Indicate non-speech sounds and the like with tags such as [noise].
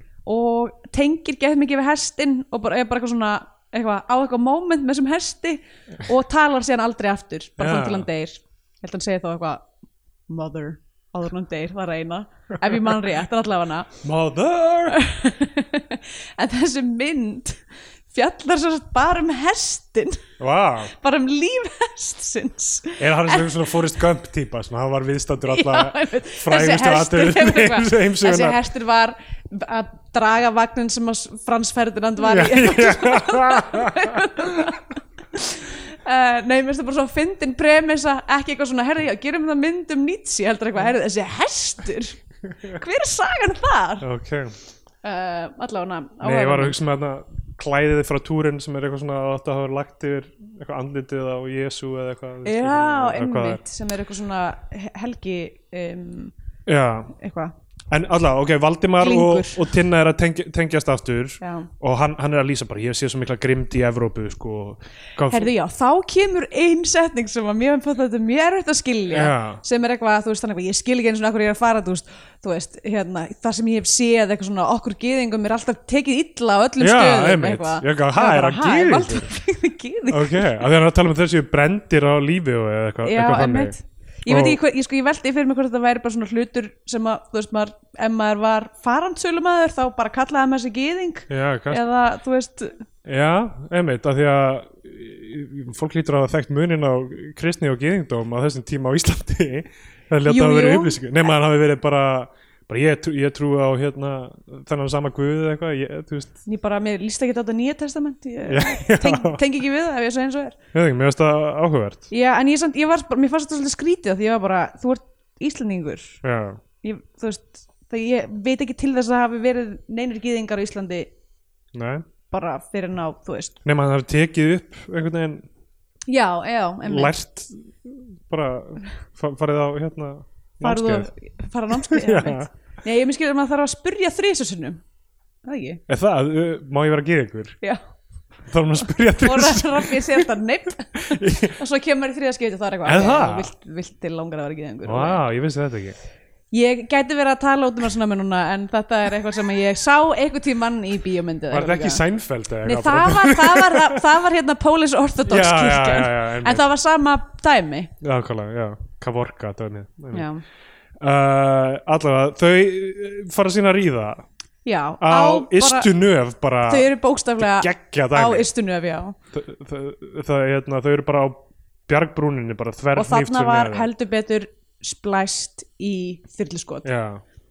og tengir gett mikið við hestinn og bara, er bara eitthvað svona eitthvað, á eitthvað moment með þessum hesti og talar síðan aldrei aftur bara Já. þannig til hann deyr ég held að hann segi þá eitthvað mother áður en hann deyr, það er eina ef ég mann rétt, það er allavega hana Mother en þessi mynd fjallar svo bara um hestin Vá, bara um líf hestsins [laughs] er hann sem svona Forrest Gump típa, svona hann var viðstandur Já, alla einmitt. frægustu Þessi hestur [laughs] hefur eitthvað- aðtöður þessi heimsugunar hestur var að draga vagnin sem að Frans Ferdinand var í [laughs] uh, nei, mér finnst það bara svo fyndin premissa, ekki eitthvað svona herri, já, gerum það mynd um Nietzsche, heldur eitthvað herri, þessi hestur, hver er sagan þar? [laughs] Ok, Uh, allavega, nei, ég var að hugsa með hérna klæðið frá túrin sem er eitthvað svona að þetta hafa lagt yfir eitthvað andlitið á Jésu eða eitthvað þú veist, já, eitthvað um hvað það er. einmitt, sem er eitthvað svona he- helgi um, Já, eitthvað, En allavega, ok, Valdimar og, Glingur. og Tinna er að tengja, tengjast aftur Já. og hann, hann er að lýsa bara, ég sé svo mikla grimd í Evrópu, sko Hvað- Herðu já, þá kemur ein setning sem að mér fannst þetta mjög erfitt að skilja Já. sem er eitthvað, þú veist, þannig að ég skil ekki eins og hverju ég er að fara, þú veist, þú veist hérna, það sem ég hef séð, eitthvað svona okkur gyðingum er alltaf tekið illa á öllum Já, stöðum einmitt. Ég er eitthvað, ha, er hann gyðingur? [laughs] gyðing? Ok, af því hann er að tala um þessi brendir á lífi og eða eitthvað Já, eitthvað einmitt Ég veit Og- ekki, hver, ég, sko, ég veldi fyrir mig hvort þetta væri bara svona hlutur sem að, þú veist, maður, ef maður var farandsölumæður þá bara kallaði maður sig gyðing Já, kannski, eða, þú veist, já, einmitt, af því að í- í- fólk lítur að hafa þekkt munin á kristni og gyðingdóm á þessum tíma á Íslandi [laughs] það er Jú, ljótt að vera jú. upplýsingu Nei, maður hafi verið bara, bara ég, trú, ég trú á hérna, þennan sama guð eða eitthvað, ég, þú veist ég bara, mér líst ekki á þetta nýja testament, Já, ég [laughs] já. tengi tengi ekki við það ef ég er svo eins og er Ég veit ekki, mér finnst það áhugavert Já, en ég, samt, ég var, bara- mér fannst þetta svolítið skrítið af því ég var bara, þú ert Íslandingur Já, ég, þú veist, það ég veit ekki til þess að hafi verið neinir gýðingar á Íslandi nei bara fyrir ná, þú veist Nefn að hann hafi tekið upp einhvern veginn Já, já, lært bara fa- farið á hérna farið námskeið. að fara á námskeið [laughs] Já. já. einmitt. Nei, ég miskir að maður þarf að spurja þrísusunum Það ekki, Er það, uh, má ég vera að geða ykkur? [laughs] já Þá er hún að spyrja til og þess rafið sér þetta [laughs] neitt og svo kemur í þriða skipti og það er Er eitthvað ok, það? þú vilt, vilt til langar að vera gýðingur Vá, ég vissi þetta ekki Ég gæti verið að tala út um það svona með núna en þetta er eitthvað sem ég sá einhvern tímann í bíómyndu Var þetta ekki Seinfeld eða Nei, eitthvað? það var, það var, það var hérna Polish Já, Orthodox já, kirkjan já, já, einmitt. en það var sama dæmi Já, kalla, já, Kavorka dæmið já, uh, Allavega, þau uh, fara sína að ríða já á, ystu nöf bara þau eru bókstaflega geggja á dæmi ystunöf, já Þau- þau- þau hérna, þau eru bara á bjargbrúninni bara þverf og þarna var heldur betur splæst í þyrluskot Já